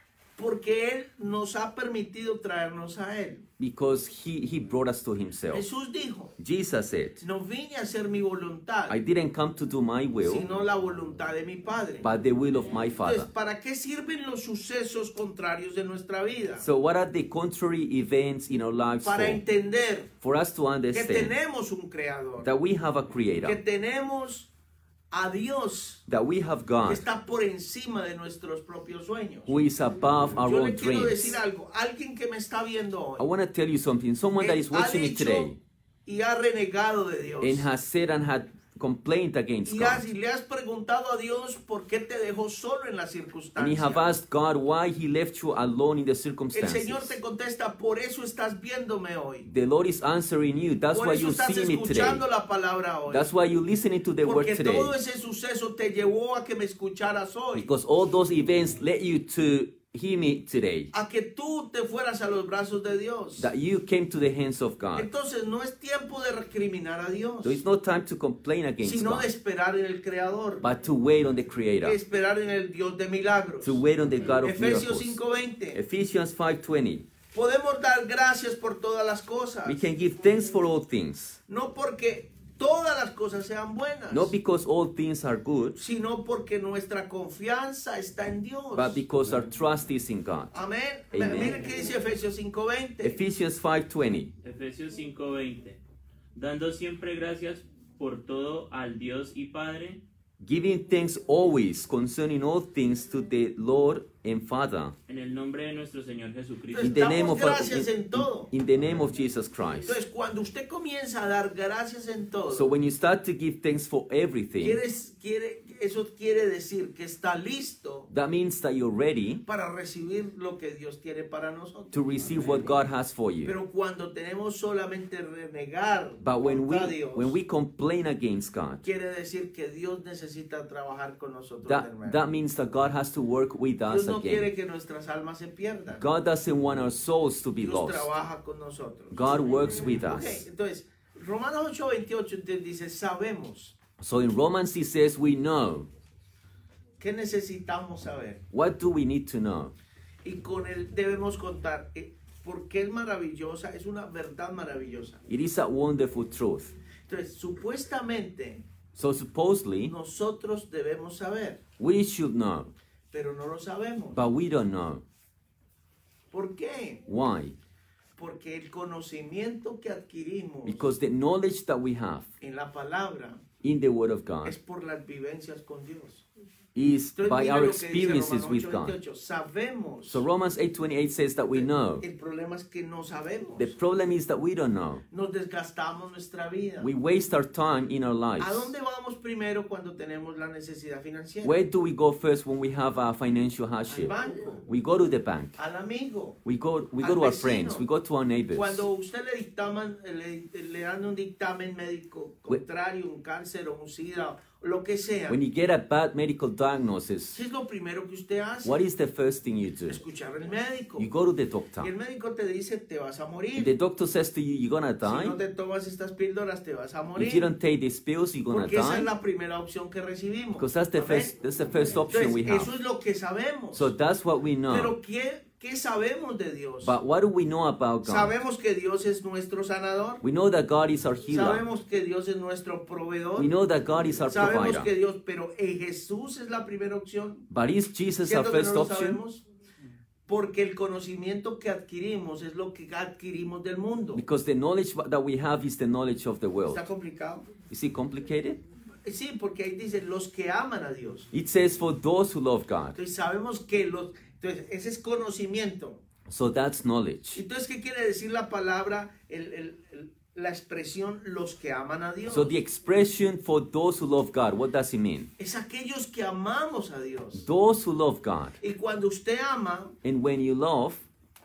porque Él nos ha permitido traernos a Él. because he, he brought us to himself. Jesús dijo, Jesus said, no vine a hacer mi voluntad, I didn't come to do my will, sino la voluntad de mi Padre. but the will of my Entonces, Father. ¿para qué sirven los sucesos contrarios de nuestra vida? So, what are the contrary events in our lives Para for? entender For us to que understand tenemos un creador, that we have a que creator, tenemos a Dios that we have que God, está por encima de nuestros propios sueños. who is above our Yo le own quiero dreams. decir algo, alguien que me está viendo I hoy, want to tell you something. Someone that que is watching ha me dicho today y ha renegado de Dios. and has said and had complained against Y, has- God, y le has preguntado a Dios por qué te dejó solo en la and you circunstancia. have asked God why He left you alone in the El Señor circumstances. te contesta, por eso estás viéndome hoy. The Lord is answering you. That's Por why eso you estás see me today. escuchando la palabra hoy. That's why you're listening to the word Porque today. todo ese suceso te llevó a que me escucharas hoy. Because all those events led you to hear me today. A que tú te fueras a los brazos de Dios. That you came to the hands of God. Entonces no es tiempo de recriminar a Dios, So it's no time to complain against sino de God, esperar en el Creador, but to wait on the de Creator, esperar en el Dios de milagros. to wait on the God of Efesios miracles. 5:20. Ephesians 5:20. Podemos dar gracias por todas las cosas, We can give thanks for all things. no porque todas las cosas sean buenas, Not because all things are good, sino porque nuestra confianza está en Dios. but because our trust is in God. Amén. Amen. Miren qué dice Efesios 5:20. Ephesians 5:20. Efesios 5:20. Dando siempre gracias por todo al Dios y Padre, Giving thanks always concerning all things to the Lord and Father en el nombre de nuestro Señor Jesucristo. in the name Damos of gracias in- en todo. in the name of Jesus Christ. Entonces, cuando usted comienza a dar gracias en todo, So when you start to give thanks for everything, quieres- quiere- eso quiere decir que está listo that means that you're ready para recibir lo que Dios tiene para nosotros. to receive what God has for you. Pero cuando tenemos solamente renegar But when we contra Dios, when we complain against God, quiere decir que Dios necesita trabajar con nosotros. hermano. that that means that God has to work with Dios us no again. quiere que nuestras almas se pierdan. God doesn't want our souls to be Dios lost. trabaja con nosotros. God works with Ok, us. entonces, Romanos 8:28 te dice, sabemos So in Romans, he says, We know. ¿Qué necesitamos saber? What do we need to know? Y con él debemos contar eh, porque es maravillosa, es una verdad maravillosa. It is a wonderful truth. Entonces, supuestamente So supposedly, nosotros debemos saber, we should know, pero no lo sabemos. but we don't know. ¿Por qué? Why? Porque el conocimiento que adquirimos Because the knowledge that we have en la palabra in the Word of God es por las vivencias con Dios. is Entonces, Ah. by mira our lo que dice experiences Romanos with God. 8:28. Sabemos. So Romans 8:28 says that we know. El problema es que no sabemos. The problem is that we don't know. Nos desgastamos nuestra vida. We waste our time in our lives. ¿A dónde vamos primero cuando tenemos la necesidad financiera? Where do we go first when we have a financial Al hardship? banco, We go to the bank. al amigo. We go we Al go to our vecino. friends. We go to our neighbors. Cuando usted le dictaman, le, le dan un dictamen médico contrario, un cáncer o un sida, lo que sea, When you get a bad medical diagnosis, ¿qué es lo primero que usted hace? what is the first thing you do? Escuchar al médico. You go to the Y el doctor. médico te dice, te vas a If the morir. doctor says to you, you're gonna Si no die. te tomas estas píldoras, te vas a If you morir. don't take these pills, you're gonna Porque esa es die. la primera opción que recibimos. Because that's the Amén. first that's the first option we Entonces, eso have. es lo que sabemos. So that's what we know. Pero ¿qué, qué sabemos de Dios? But what do we know about God? Sabemos que Dios es nuestro sanador. We know that God is our healer. Sabemos que Dios es nuestro proveedor. We know that God is our Sabemos que provider. Dios, pero eh, Jesús es la primera opción. But is Jesus ¿Qué es our lo que first no lo option? sabemos? Porque el conocimiento que adquirimos es lo que adquirimos del mundo. Because the knowledge that we have is the knowledge of the world. Está complicado. Is it complicated? Eh, Sí, porque ahí dice los que aman a Dios. It says for those who love God. Entonces sabemos que los. Entonces, ese es conocimiento. So that's knowledge. Entonces, ¿qué quiere decir la palabra, el- el- el- la expresión los que aman a Dios? So the expression for those who love God, what does it mean? es aquellos que amamos a Dios. Those who love God. Y cuando usted ama, And when you love,